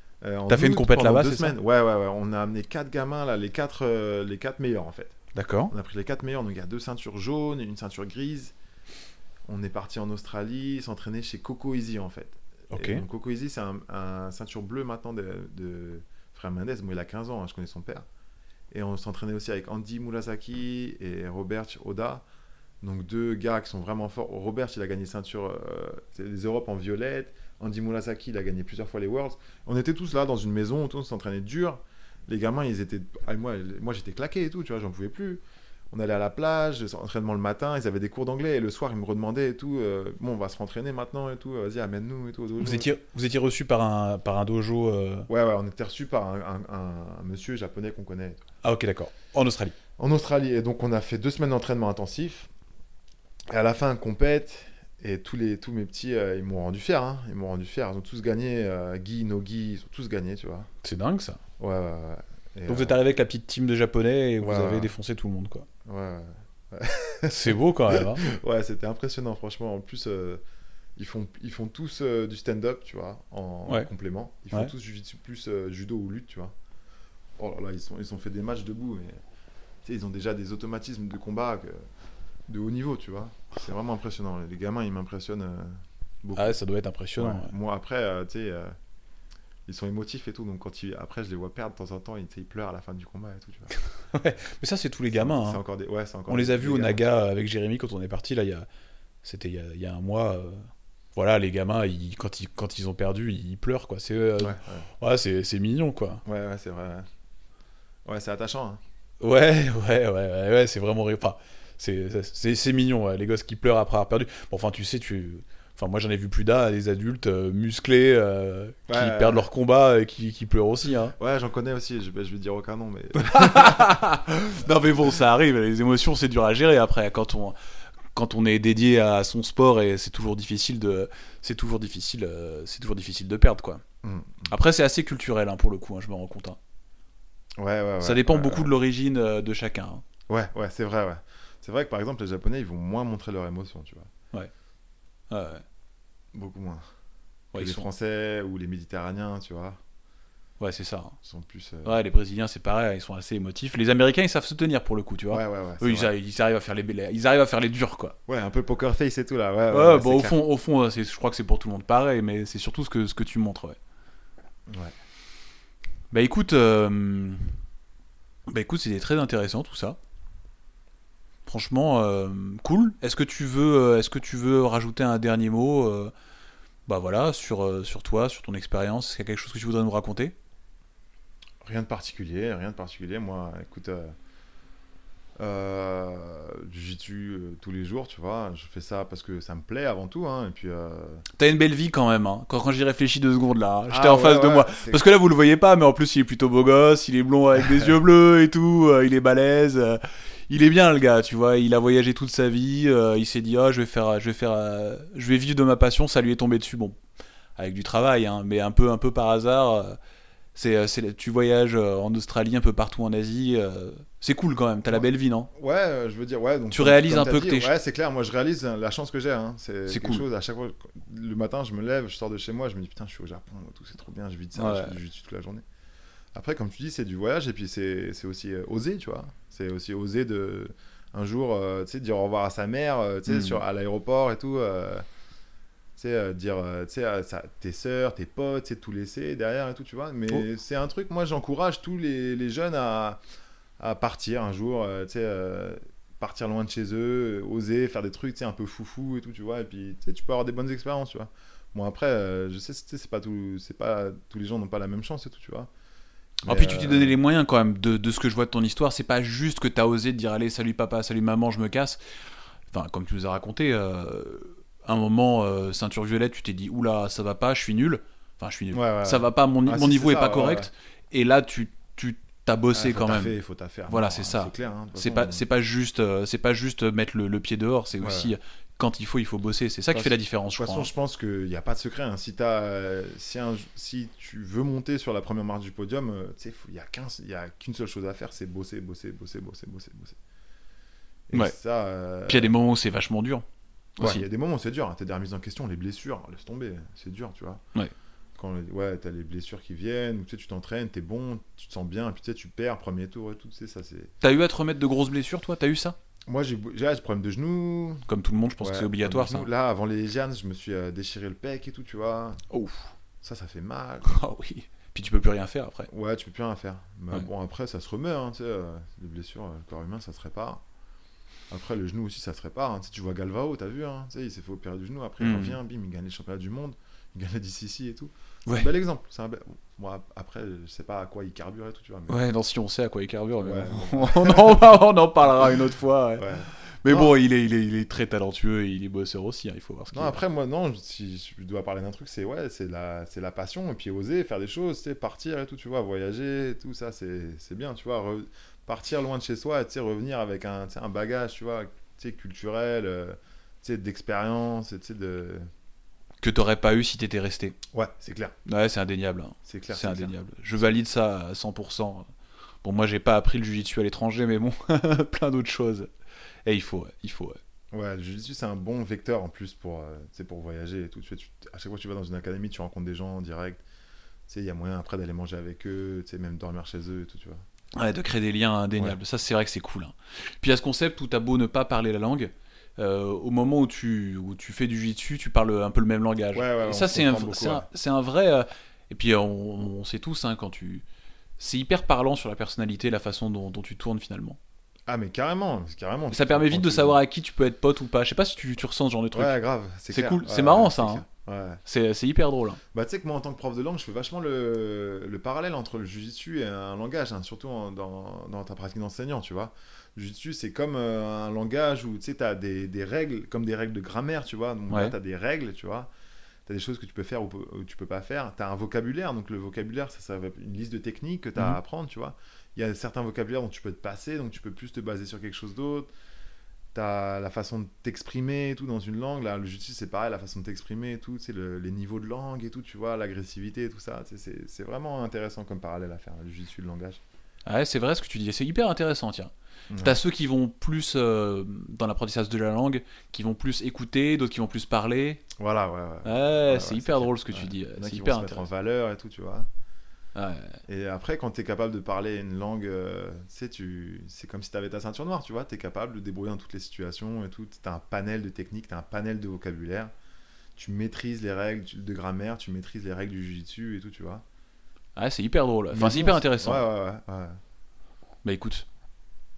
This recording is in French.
euh, en T'as fait une août, compète pendant là-bas, deux c'est ça semaines. Ouais, ouais, ouais. On a amené 4 gamins, là, les 4 les quatre meilleurs, en fait. D'accord. On a pris les 4 meilleurs. Donc, il y a deux ceintures jaunes et une ceinture grise. On est parti en Australie s'entraîner chez Coco Easy, en fait. Ok. Et donc, Coco Easy, c'est un, un ceinture bleue maintenant de, de Frère Mendes. Bon, il a 15 ans, hein, je connais son père. Et on s'entraînait aussi avec Andy Murasaki et Robert Oda. Donc deux gars qui sont vraiment forts. Robert, il a gagné ceinture euh, c'est les Europes en violette. Andy Murasaki, il a gagné plusieurs fois les Worlds. On était tous là dans une maison, on s'entraînait dur. Les gamins, ils étaient. ah, moi, moi j'étais claqué et tout, tu vois, j'en pouvais plus. On allait à la plage, entraînement le matin, ils avaient des cours d'anglais et le soir, ils me redemandaient et tout. euh, bon, on va se rentraîner maintenant et tout, euh, vas-y, amène-nous et tout. au dojo. Vous étiez, vous étiez reçu par un, par un dojo. euh, Ouais, ouais, on était reçus par un, un- un- un monsieur japonais qu'on connaît. Ah, ok, d'accord. En Australie. En Australie, et donc on a fait deux semaines d'entraînement intensif. Et à la fin, compète. Et tous, les, tous mes petits, euh, ils m'ont rendu fier. hein, Ils m'ont rendu fier. Ils ont tous gagné. euh, Guy, Nogi, ils ont tous gagné, tu vois. C'est dingue ça. Ouais, ouais, ouais. Et, euh, Donc vous êtes arrivé avec la petite team de japonais et vous Ouais, avez ouais. défoncé tout le monde, quoi. euh, ouais, ouais. C'est beau quand même. hein. Ouais, c'était impressionnant, franchement. En plus, euh, ils, font, ils font tous euh, du stand-up, tu vois, en Ouais. complément. Ils font Ouais. tous jiu-jitsu plus euh, judo ou lutte, tu vois. Oh là là, ils sont, ils ont fait des matchs debout, mais tu sais, ils ont déjà des automatismes de combat que- de haut niveau, tu vois. C'est vraiment impressionnant. Les gamins, ils m'impressionnent euh, beaucoup. Ah, ouais, ça doit être Ouais. impressionnant. ouais. Moi, après, euh, tu sais, euh, ils sont émotifs et tout, donc quand ils, après, je les vois perdre de temps en temps, ils, tu sais, ils pleurent à la fin du combat et tout, tu vois. Mais ça, c'est tous les gamins. C'est hein. encore des... ouais, c'est encore On les a vus au gamins. Naga avec Jérémy quand on est parti. Là, il y a... c'était il y a, il y a un mois. euh, Voilà, les gamins, ils- quand, ils, quand ils ont perdu, ils pleurent, quoi. C'est euh, Ouais, ouais, ouais, c'est c'est mignon, quoi. ouais, ouais, c'est vrai. ouais. Ouais, c'est attachant, hein. Ouais, ouais, ouais, ouais, ouais, c'est vraiment. Enfin, c'est- c'est c'est mignon, ouais, les gosses qui pleurent après avoir perdu. Bon, enfin, tu sais, tu. Enfin, moi, j'en ai vu plus d'un, des adultes euh, musclés euh, qui Ouais, ouais, perdent ouais. leur combat et qui, qui pleurent aussi. Hein. Ouais, j'en connais aussi, je, vais- je vais dire aucun nom, mais. Non, mais bon, ça arrive, les émotions, c'est dur à gérer après. Quand on, quand on est dédié à son sport, et c'est toujours difficile de. C'est toujours, difficile, euh, c'est toujours difficile de perdre, quoi. Mm. Après, c'est assez culturel, hein, pour le coup, hein, je me rends compte. hein. Ouais, ouais, ouais. ça dépend ouais, beaucoup de l'origine euh, de chacun. hein. Ouais, ouais, c'est vrai, ouais. C'est vrai que par exemple, les Japonais, ils vont moins montrer leurs émotions, tu vois. Ouais, ouais. Beaucoup moins. Ouais, Que ils les sont- Français ou les Méditerranéens, tu vois. ouais, c'est ça. hein. Ils sont plus. euh, Ouais, les Brésiliens, c'est pareil, ils sont assez émotifs. Les Américains, ils savent se tenir pour le coup, tu vois. Ouais, ouais, ouais. c'est Eux, ils, vrai. a- ils arrivent à faire les, les- ils arrivent à faire les durs, quoi. Ouais, un peu poker face et tout, là. Ouais, Ouais, ouais, ouais, bon, c'est au clair. fond, au fond, c'est- je crois que c'est pour tout le monde pareil, mais c'est surtout ce que, ce que tu montres, ouais. Ouais. Bah écoute, euh, Bah écoute, c'était très intéressant tout ça. Franchement, euh, cool. Est-ce que tu veux, euh, est-ce que tu veux rajouter un dernier mot, euh, bah voilà, sur, euh, sur toi, sur ton expérience. Est-ce qu'il y a quelque chose que tu voudrais nous raconter Rien de particulier, rien de particulier. Moi, écoute, euh, euh, j'y tue euh, tous les jours, tu vois. Je fais ça parce que ça me plaît avant tout. hein, et puis, euh, T'as une belle vie quand même. hein. Quand, quand j'y réfléchis deux secondes là, hein, j'étais ah, en ouais, face de ouais, moi. c'est- Parce que là, vous le voyez pas, mais en plus, il est plutôt beau gosse, il est blond avec des yeux bleus et tout, euh, il est balèze. euh, il est bien, le gars, tu vois. Il a voyagé toute sa vie, euh, il s'est dit, ah, je vais faire, je vais faire, euh, je vais vivre de ma passion, ça lui est tombé dessus. Bon, avec du travail, hein, mais un peu, un peu par hasard. euh, c'est, euh, c'est- tu voyages euh, en Australie, un peu partout en Asie. euh, c'est cool quand même, t'as la Ouais. belle vie, non Ouais, euh, je veux dire, ouais. Donc, Tu réalises comme un t'as peu que dit, t'es- Ouais, c'est clair. Moi, je réalise euh, la chance que j'ai. hein. C'est C'est quelque cool. chose. À chaque fois, le matin, je me lève, je sors de chez moi, je me dis putain, je suis au Japon, et tout, c'est trop bien. Je vis de ça, Ouais. je fais du jiu-jitsu toute la journée. Après, comme tu dis, c'est du voyage et puis c'est c'est aussi euh, oser, tu vois. C'est aussi oser de un jour, euh, tu sais, dire au revoir à sa mère, euh, tu sais, Mm. sur à l'aéroport et tout. euh, tu sais, euh, dire, euh, tu sais, à sa- tes sœurs, tes potes, tu sais, tout laisser derrière et tout, tu vois. Mais Oh. c'est un truc, moi, j'encourage tous les, les jeunes à, à partir un jour, euh, tu sais, euh, partir loin de chez eux, euh, oser faire des trucs, tu sais, un peu foufou et tout, tu vois. Et puis, tu sais, tu peux avoir des bonnes expériences, tu vois. Bon, après, euh, je sais, tu sais, c'est pas tout, c'est pas tous les gens n'ont pas la même chance et tout, tu vois. En Mais, plus, tu t'es euh, donné les moyens quand même de, de ce que je vois de ton histoire. C'est pas juste que t'as osé de dire allez, salut papa, salut maman, je me casse. Enfin, comme tu nous as raconté, euh, à un moment, euh, ceinture violette, tu t'es dit oula, ça va pas, je suis nul. Enfin, je suis nul. Ouais, ouais. Ça va pas, mon, ni- Ah, mon si, niveau c'est est ça, pas ouais, correct. Et là, tu tu t'as bossé Ouais, faut quand même. taffer, faut taffer. Voilà, Non, c'est ça. C'est clair. hein, de toute C'est façon, pas c'est pas juste euh, c'est pas juste mettre le, le pied dehors. C'est Ouais. aussi euh, quand il faut, il faut bosser. C'est ça qui Parce- fait la différence, je De toute façon, crois. hein. je pense qu'il n'y a pas de secret. hein. Si, t'as, euh, si, un- si tu veux monter sur la première marche du podium, euh, tu sais, faut- il n'y a qu'un- il y a qu'une seule chose à faire, c'est bosser, bosser, bosser, bosser, bosser, bosser. Et Ouais. ça, euh, Puis il y a des moments où c'est vachement dur. ouais, aussi. il y a des moments où c'est dur. Hein. T'as des remises en question, les blessures, laisse tomber, c'est dur, tu vois. Ouais. Quand ouais, t'as les blessures qui viennent, ou tu sais, tu t'entraînes, t'es bon, tu te sens bien, et puis tu sais, tu perds, premier tour et tout, tu sais, ça c'est... T'as eu à te remettre de grosses blessures, toi T'as eu ça Moi, j'ai j'ai des problèmes de genoux, Comme tout le monde, je pense Ouais, que c'est obligatoire, comme ça. nous, Là, avant les Giants, je me suis euh, déchiré le pec et tout, tu vois. Ouf. Ça, ça fait mal. Ah oui. Puis tu peux plus rien faire après. Ouais, tu peux plus rien faire. Mais Ouais. bon, après, ça se remeurt, hein, tu sais. euh, les blessures, euh, le corps humain, ça se répare. Après, le genou aussi, ça se répare. hein. Tu sais, tu vois Galvao, t'as vu, hein, tu sais, il s'est fait opérer du genou. Après, il Mhm. revient, bim, il gagne les championnats du monde. Il gagne la DCC et tout. C'est Ouais. un bel exemple. C'est un bel- Bon, ap- après, je sais pas à quoi il carbure et tout, tu vois. mais- Ouais, non, si on sait à quoi il carbure, mais Ouais, bon, on, en, on en parlera une autre fois. ouais. Ouais. Mais Non. bon, il est, il, est, il est très talentueux et il est bosseur aussi, hein, il faut voir ce qu'il Non, après, moi, non, je- si je dois parler d'un truc, c'est ouais, c'est la, c'est la passion, et puis oser faire des choses, tu sais, partir et tout, tu vois, voyager, et tout ça, c'est c'est bien, tu vois, re- partir loin de chez soi, tu sais, revenir avec un, tu sais, un bagage, tu vois, tu sais, culturel, euh, tu sais, d'expérience, et tu sais, de... Que t'aurais pas eu si t'étais resté. Ouais, c'est clair, Ouais, c'est indéniable. hein. c'est clair. C'est clair. indéniable. Je valide ça à 100%. Bon, moi, j'ai pas appris le jujitsu à l'étranger, mais bon, plein d'autres choses. Et il faut, ouais, il faut. ouais. Ouais, le jiu-jitsu, c'est un bon vecteur en plus pour, euh, tu sais, pour voyager et tout. Tu, sais, tu- à chaque fois que tu vas dans une académie, tu rencontres des gens en direct. Tu sais, il y a moyen après d'aller manger avec eux, tu sais, même dormir chez eux et tout, tu vois. Ouais, de créer des liens indéniables. Ça, c'est vrai que c'est cool. hein. Puis, à ce concept où t'as beau ne pas parler la langue, euh, au moment où tu, où tu fais du jujitsu, tu parles un peu le même langage. Ouais, ouais, Et on ça, se c'est un, comprend beaucoup, c'est un- ouais. c'est un vrai. euh, et puis, euh, on, on sait tous, hein, quand tu. C'est hyper parlant sur la personnalité, la façon dont, dont tu tournes finalement. Ah, mais carrément, carrément. Et ça tu- permet quand vite de tu- savoir à qui tu peux être pote ou pas. Je sais pas si tu, tu ressens ce genre de truc. Ouais, grave. C'est clair. cool, Ouais, c'est marrant, ouais, ça, hein. c'est clair. Ouais. C'est c'est hyper drôle. hein. Bah, tu sais que moi, en tant que prof de langue, je fais vachement le, le parallèle entre le jujitsu et un langage, hein, surtout en- dans, dans ta pratique d'enseignant, tu vois. Le jujitsu, c'est comme euh, un langage où tu sais, tu as des, des règles, comme des règles de grammaire, tu vois. Donc Ouais. là, tu as des règles, tu vois. Tu as des choses que tu peux faire ou, pe- ou tu peux pas faire. Tu as un vocabulaire, donc le vocabulaire, ça, ça va être une liste de techniques que tu as Mhm. à apprendre, tu vois. Il y a certains vocabulaires dont tu peux te passer, donc tu peux plus te baser sur quelque chose d'autre. T'as la façon de t'exprimer et tout dans une langue. Là, le jiu c'est pareil, la façon de t'exprimer et tout. C'est le, les niveaux de langue et tout, tu vois, l'agressivité et tout ça. tu sais, C'est c'est vraiment intéressant comme parallèle à faire, le jiu-jitsu, le langage. Ah Ouais, c'est vrai ce que tu dis. C'est hyper intéressant, tiens. Ouais. T'as ceux qui vont plus euh, dans l'apprentissage de la langue, qui vont plus écouter, d'autres qui vont plus parler. Voilà, ouais, ouais. Ouais, ouais, c'est c'est hyper clair. drôle ce que tu Ouais. dis. Il y en a C'est qui vont hyper se mettre en intéressant. valeur et tout, tu vois. Ouais. Et après, quand t'es capable de parler une langue, euh, tu sais, tu... c'est comme si t'avais ta ceinture noire, tu vois. T'es capable de débrouiller dans toutes les situations et tout. T'as un panel de techniques, t'as un panel de vocabulaire. Tu maîtrises les règles tu- de grammaire, tu maîtrises les règles du jiu-jitsu et tout, tu vois. Ouais, Ah, c'est hyper drôle. Enfin, Mais c'est bon, hyper intéressant. Ouais, ouais, ouais. ouais. Bah écoute.